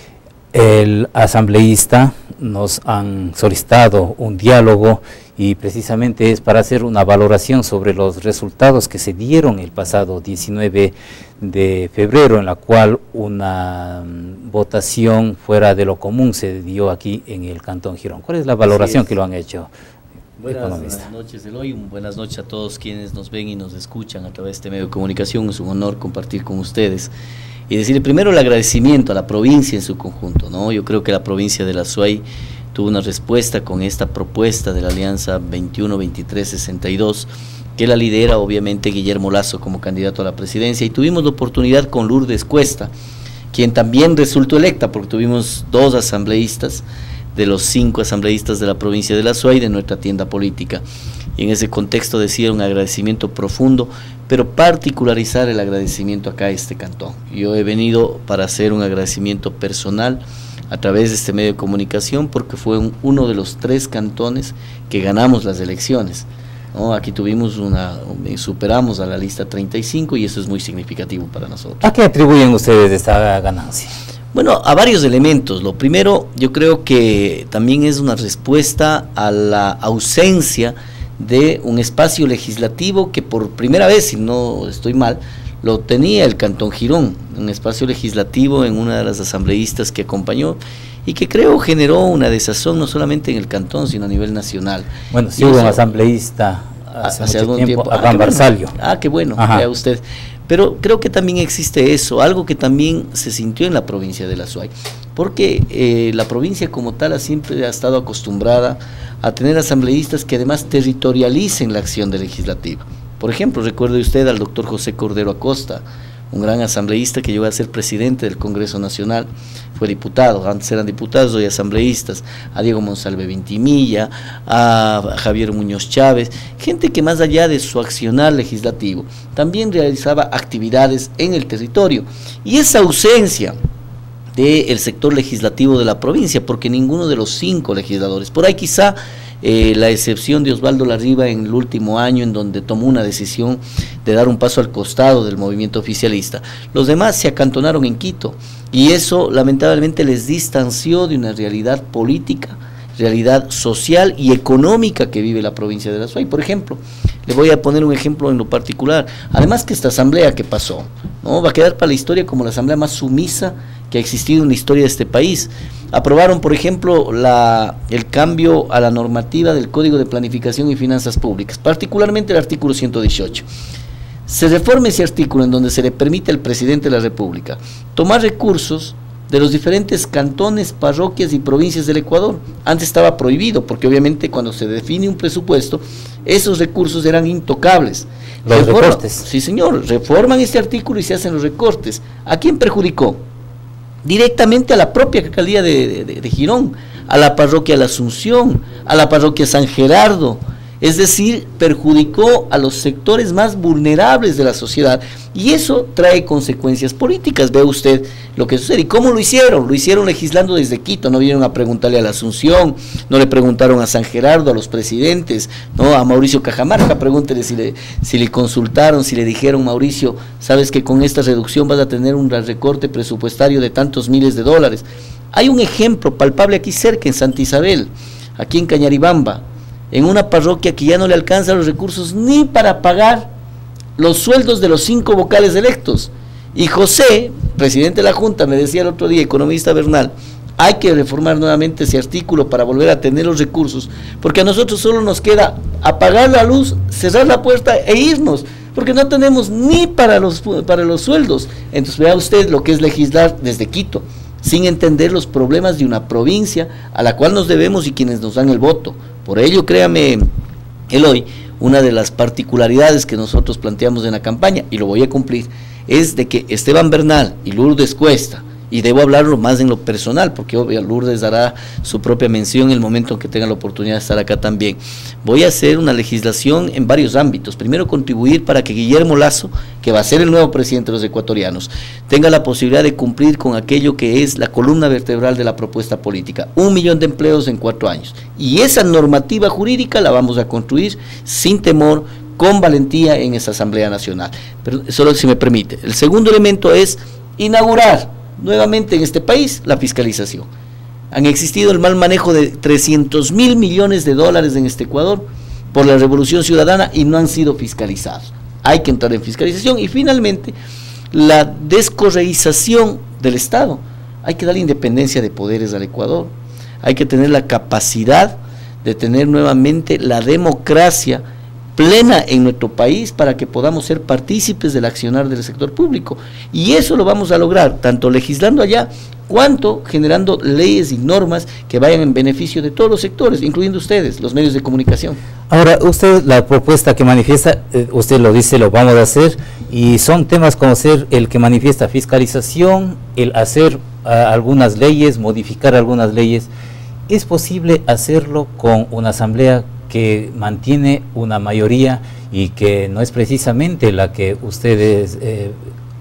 El asambleísta nos han solicitado un diálogo y precisamente es para hacer una valoración sobre los resultados que se dieron el pasado 19 de febrero, en la cual una mm, votación fuera de lo común se dio aquí en el Cantón Girón. ¿Cuál es la valoración que lo han hecho? Buenas, noches, Eloy. Buenas noches a todos quienes nos ven y nos escuchan a través de este medio de comunicación. Es un honor compartir con ustedes y decirle primero el agradecimiento a la provincia en su conjunto. ¿no? Yo creo que la provincia de la SUAY tuvo una respuesta con esta propuesta de la Alianza 21-23-62 que la lidera obviamente Guillermo Lazo como candidato a la presidencia y tuvimos la oportunidad con Lourdes Cuesta, quien también resultó electa porque tuvimos dos asambleístas de los cinco asambleístas de la provincia de la SUAY de nuestra tienda política. Y en ese contexto decía un agradecimiento profundo, pero particularizar el agradecimiento acá a este cantón. Yo he venido para hacer un agradecimiento personal a través de este medio de comunicación porque fue uno de los tres cantones que ganamos las elecciones. Aquí tuvimos una, superamos a la lista 35 y eso es muy significativo para nosotros. ¿A qué atribuyen ustedes esta ganancia? Bueno, a varios elementos. Lo primero, yo creo que también es una respuesta a la ausencia de un espacio legislativo que por primera vez, si no estoy mal, lo tenía el Cantón Girón, un espacio legislativo en una de las asambleístas que acompañó y que creo generó una desazón no solamente en el Cantón, sino a nivel nacional. Bueno, sí hubo un asambleísta hace, algún tiempo, ah, Barsalio. Ah, qué bueno, vea usted. Pero creo que también existe eso, algo que también se sintió en la provincia de la Suay, porque eh, la provincia como tal siempre ha estado acostumbrada a tener asambleístas que además territorialicen la acción del legislativo. Por ejemplo, recuerde usted al doctor José Cordero Acosta, un gran asambleísta que llegó a ser presidente del Congreso Nacional, fue diputado, antes eran diputados, hoy asambleístas, a Diego Monsalve Vintimilla, a Javier Muñoz Chávez, gente que más allá de su accionar legislativo, también realizaba actividades en el territorio. Y esa ausencia del sector legislativo de la provincia, porque ninguno de los cinco legisladores, por ahí quizá eh, la excepción de Osvaldo Larriba en el último año en donde tomó una decisión de dar un paso al costado del movimiento oficialista. Los demás se acantonaron en Quito y eso lamentablemente les distanció de una realidad política, realidad social y económica que vive la provincia de La Suay. Por ejemplo, le voy a poner un ejemplo en lo particular. Además que esta asamblea que pasó, ¿no? va a quedar para la historia como la asamblea más sumisa que ha existido en la historia de este país. Aprobaron, por ejemplo, la, el cambio a la normativa del Código de Planificación y Finanzas Públicas, particularmente el artículo 118. Se reforma ese artículo en donde se le permite al presidente de la República tomar recursos de los diferentes cantones, parroquias y provincias del Ecuador. Antes estaba prohibido, porque obviamente cuando se define un presupuesto, esos recursos eran intocables. Los recortes. Sí, señor, reforman este artículo y se hacen los recortes. ¿A quién perjudicó? directamente a la propia alcaldía de, Girón, a la parroquia La Asunción, a la parroquia San Gerardo, es decir, perjudicó a los sectores más vulnerables de la sociedad y eso trae consecuencias políticas. Ve usted lo que sucede. ¿Y cómo lo hicieron? Lo hicieron legislando desde Quito, no vinieron a preguntarle a la Asunción, no le preguntaron a San Gerardo, a los presidentes, no a Mauricio Cajamarca, pregúntele si le, si le consultaron, si le dijeron, Mauricio, sabes que con esta reducción vas a tener un recorte presupuestario de tantos miles de dólares. Hay un ejemplo palpable aquí cerca, en Santa Isabel, aquí en Cañaribamba en una parroquia que ya no le alcanza los recursos ni para pagar los sueldos de los cinco vocales electos. Y José, presidente de la Junta, me decía el otro día, economista Bernal, hay que reformar nuevamente ese artículo para volver a tener los recursos, porque a nosotros solo nos queda apagar la luz, cerrar la puerta e irnos, porque no tenemos ni para los, para los sueldos. Entonces vea usted lo que es legislar desde Quito, sin entender los problemas de una provincia a la cual nos debemos y quienes nos dan el voto. Por ello, créame, Eloy, una de las particularidades que nosotros planteamos en la campaña, y lo voy a cumplir, es de que Esteban Bernal y Lourdes Cuesta y debo hablarlo más en lo personal, porque obvio, Lourdes dará su propia mención en el momento en que tenga la oportunidad de estar acá también. Voy a hacer una legislación en varios ámbitos. Primero, contribuir para que Guillermo Lazo, que va a ser el nuevo presidente de los ecuatorianos, tenga la posibilidad de cumplir con aquello que es la columna vertebral de la propuesta política. Un millón de empleos en cuatro años. Y esa normativa jurídica la vamos a construir sin temor, con valentía en esa Asamblea Nacional. Pero solo si me permite. El segundo elemento es inaugurar nuevamente en este país la fiscalización. Han existido el mal manejo de 300 mil millones de dólares en este Ecuador por la revolución ciudadana y no han sido fiscalizados. Hay que entrar en fiscalización y finalmente la descorreización del Estado. Hay que dar independencia de poderes al Ecuador. Hay que tener la capacidad de tener nuevamente la democracia plena en nuestro país para que podamos ser partícipes del accionar del sector público. Y eso lo vamos a lograr, tanto legislando allá, cuanto generando leyes y normas que vayan en beneficio de todos los sectores, incluyendo ustedes, los medios de comunicación. Ahora, usted, la propuesta que manifiesta, eh, usted lo dice, lo vamos a hacer, y son temas como ser el que manifiesta fiscalización, el hacer ah, algunas leyes, modificar algunas leyes. ¿Es posible hacerlo con una asamblea que mantiene una mayoría y que no es precisamente la que ustedes, eh,